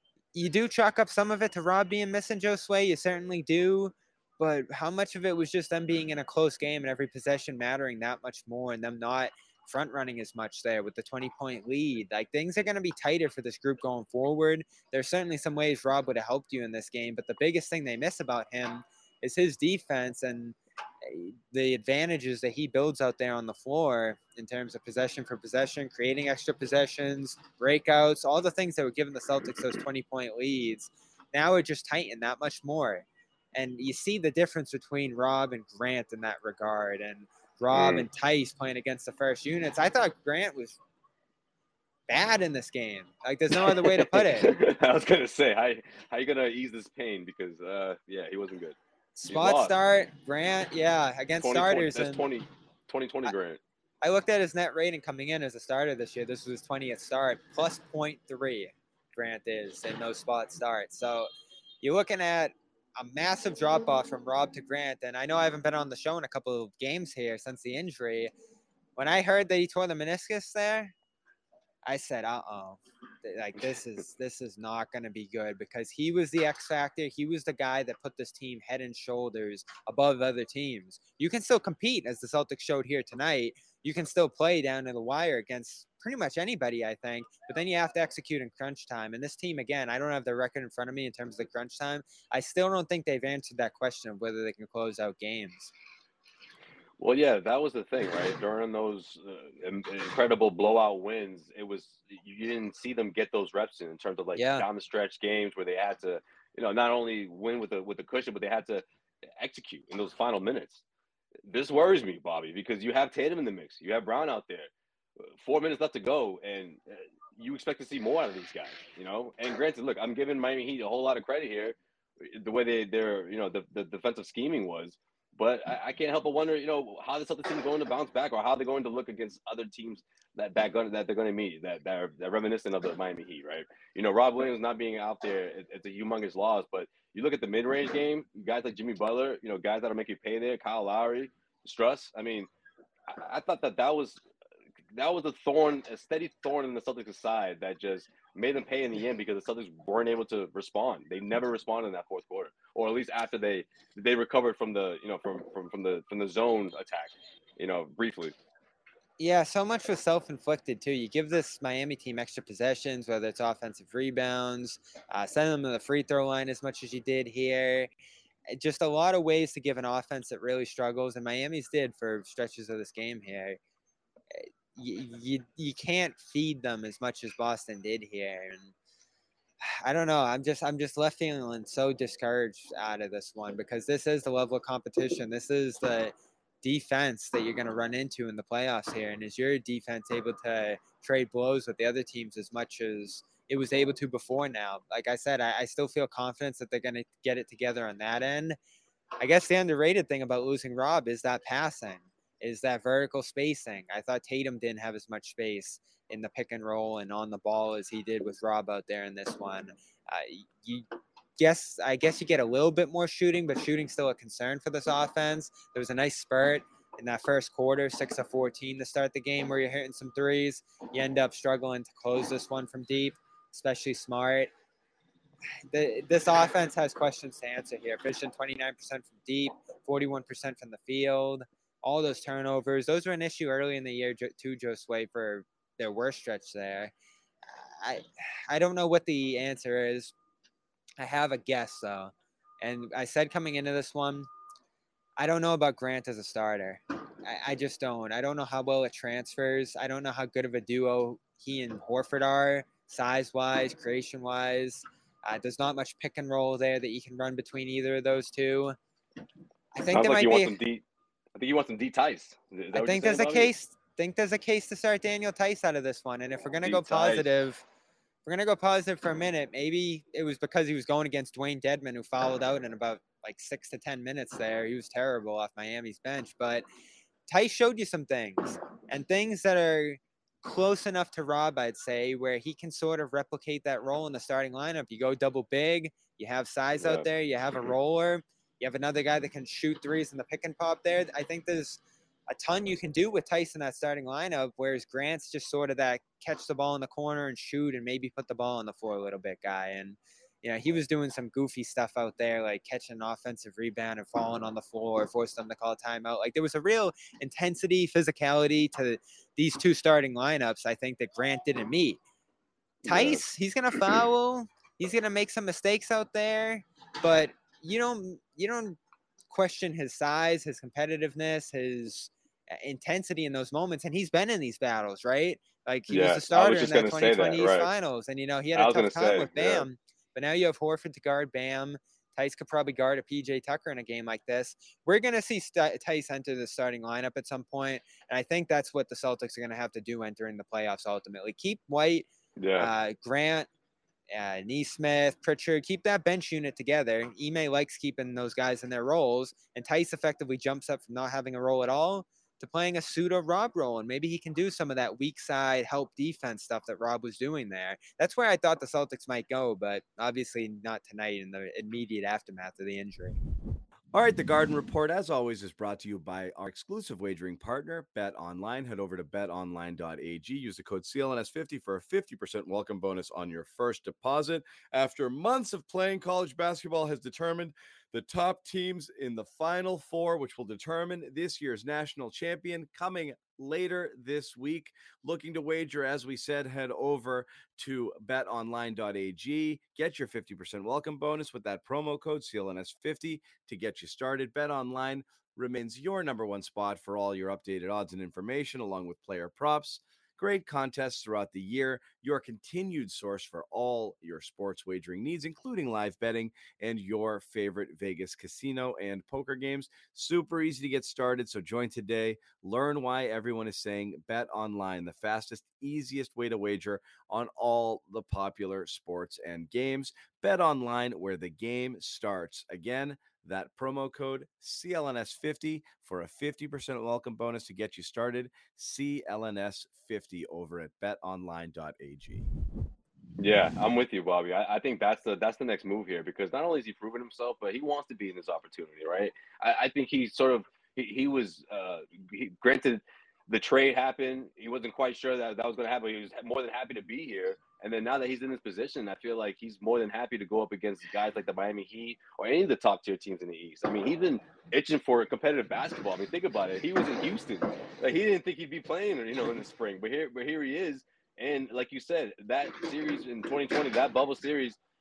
you do chalk up some of it to Rob being missing Josue. You certainly do but how much of it was just them being in a close game and every possession mattering that much more and them not front running as much there with the 20 point lead like things are going to be tighter for this group going forward there's certainly some ways rob would have helped you in this game but the biggest thing they miss about him is his defense and the advantages that he builds out there on the floor in terms of possession for possession creating extra possessions breakouts all the things that were giving the celtics those 20 point leads now it just tightened that much more and you see the difference between Rob and Grant in that regard, and Rob Mm. and Theis playing against the first units. I thought Grant was bad in this game. Like, there's no other way to put it. I was gonna say, how how you gonna ease this pain? Because uh, yeah, he wasn't good. Spot start, Grant, yeah, against 20, starters. That's and 20, 2020 Grant. I looked at his net rating coming in as a starter this year. This was his 20th start, plus 0.3. Grant is in those spot starts. So you're looking at a massive drop off from Rob to Grant. And I know I haven't been on the show in a couple of games here since the injury. When I heard that he tore the meniscus there, I said, "Uh oh, like this is this is not going to be good." Because he was the X factor. He was the guy that put this team head and shoulders above other teams. You can still compete, as the Celtics showed here tonight. You can still play down to the wire against pretty much anybody, I think. But then you have to execute in crunch time. And this team, again, I don't have their record in front of me in terms of the crunch time. I still don't think they've answered that question of whether they can close out games. Well, yeah, that was the thing, right? During those uh, incredible blowout wins, it was you didn't see them get those reps in, in terms of like Yeah. down the stretch games where they had to, you know, not only win with the with the cushion, but they had to execute in those final minutes. This worries me, Bobby, because you have Tatum in the mix, you have Brown out there, four minutes left to go, and uh, you expect to see more out of these guys, you know. And granted, look, I'm giving Miami Heat a whole lot of credit here, the way they their you know the, the defensive scheming was. But I, I can't help but wonder, you know, how this other team going to bounce back, or how they're going to look against other teams that going, that they're going to meet, that that are, that are reminiscent of the Miami Heat, right? You know, Rob Williams not being out there, it, it's a humongous loss. But you look at the mid-range game, guys like Jimmy Butler, you know, guys that'll make you pay there, Kyle Lowry, Strus. I mean, I, I thought that that was that was a thorn, a steady thorn in the Celtics' side that just made them pay in the end because the Celtics weren't able to respond. They never responded in that fourth quarter, or at least after they they recovered from the you know from from from the from the zone attack, you know, briefly. Yeah, so much was self-inflicted too. You give this Miami team extra possessions, whether it's offensive rebounds, uh, send them to the free throw line as much as you did here. Just a lot of ways to give an offense that really struggles, and Miami's did for stretches of this game here. You, you, you can't feed them as much as Boston did here, and I don't know. I'm just I'm just left feeling so discouraged out of this one because this is the level of competition. This is the defense that you're going to run into in the playoffs here. And is your defense able to trade blows with the other teams as much as it was able to before now? Like I said, I, I still feel confidence that they're going to get it together on that end. I guess the underrated thing about losing Rob is that passing, is that vertical spacing. I thought Tatum didn't have as much space in the pick and roll and on the ball as he did with Rob out there in this one. Uh, you guess I guess you get a little bit more shooting, but shooting's still a concern for this offense. There was a nice spurt in that first quarter, six of fourteen to start the game, where you're hitting some threes. You end up struggling to close this one from deep, especially Smart. The, this offense has questions to answer here. Fishing 29% from deep, 41% from the field. All those turnovers, those were an issue early in the year too, Josue, for their worst stretch there. I I don't know what the answer is. I have a guess though, and I said coming into this one, I don't know about Grant as a starter. I, I just don't. I don't know how well it transfers. I don't know how good of a duo he and Horford are, size wise, creation wise. Uh, there's not much pick and roll there that you can run between either of those two. I think Sounds there like you might want be. some D. I think you want some D Theis. I think there's a case. Think there's a case to start Daniel Theis out of this one, and if we're gonna go Deep Theis. positive, we're gonna go positive for a minute. Maybe it was because he was going against Dewayne Dedmon, who followed out in about like six to ten minutes there. He was terrible off Miami's bench, but Tice showed you some things and things that are close enough to Rob, I'd say, where he can sort of replicate that role in the starting lineup. You go double big, you have size Yeah. out there, you have a roller, you have another guy that can shoot threes in the pick and pop there. I think there's a ton you can do with Tyson that starting lineup, whereas Grant's just sort of that catch the ball in the corner and shoot and maybe put the ball on the floor a little bit guy. And you know, he was doing some goofy stuff out there, like catching an offensive rebound and falling on the floor, forced them to call a timeout. Like there was a real intensity, physicality to these two starting lineups. I think that Grant didn't meet. Theis, he's gonna foul. He's gonna make some mistakes out there, but you don't you don't question his size, his competitiveness, his uh, intensity in those moments. And he's been in these battles, right? Like he Yeah, was was the starter in just that gonna say that, 2020 right. Finals, and you know he had a tough time say, with yeah. Bam. But now you have Horford to guard Bam. Theis could probably guard a PJ Tucker in a game like this. We're going to see St- Theis enter the starting lineup at some point, and I think that's what the Celtics are going to have to do entering the playoffs ultimately. Keep White, Yeah. uh, Grant, uh, Nesmith, Pritchard, keep that bench unit together. Ime likes keeping those guys in their roles, and Theis effectively jumps up from not having a role at all to playing a pseudo Rob role, and maybe he can do some of that weak side help defense stuff that Rob was doing there. That's where I thought the Celtics might go, but obviously not tonight in the immediate aftermath of the injury. All right, the Garden Report, as always, is brought to you by our exclusive wagering partner, Bet Online. Head over to betonline.ag. Use the code CLNS50 for a 50% welcome bonus on your first deposit. After months of playing, college basketball has determined the top teams in the Final Four, which will determine this year's national champion, coming later this week. Looking to wager, as we said, head over to betonline.ag. Get your 50% welcome bonus with that promo code CLNS50 to get you started. BetOnline remains your number one spot for all your updated odds and information, along with player props great contests throughout the year, your continued source for all your sports wagering needs, including live betting and your favorite Vegas casino and poker games. Super easy to get started. So join today. Learn why everyone is saying bet online, the fastest, easiest way to wager on all the popular sports and games. Bet online where the game starts. Again, that promo code CLNS50 for a 50% welcome bonus to get you started. CLNS50 over at betonline.ag. Yeah, I'm with you, Bobby. I, I, think that's the that's the next move here because not only is he proven himself, but he wants to be in this opportunity, right? I, I think he sort of he, he was uh, he, granted the trade happened. He wasn't quite sure that that was going to happen. He was more than happy to be here. And then now that he's in this position, I feel like he's more than happy to go up against guys like the Miami Heat or any of the top tier teams in the East. I mean, he's been itching for competitive basketball. I mean, think about it. He was in Houston. Like he didn't think he'd be playing, you know, in the spring, but here, but here he is. And like you said, that series in 2020, that bubble series,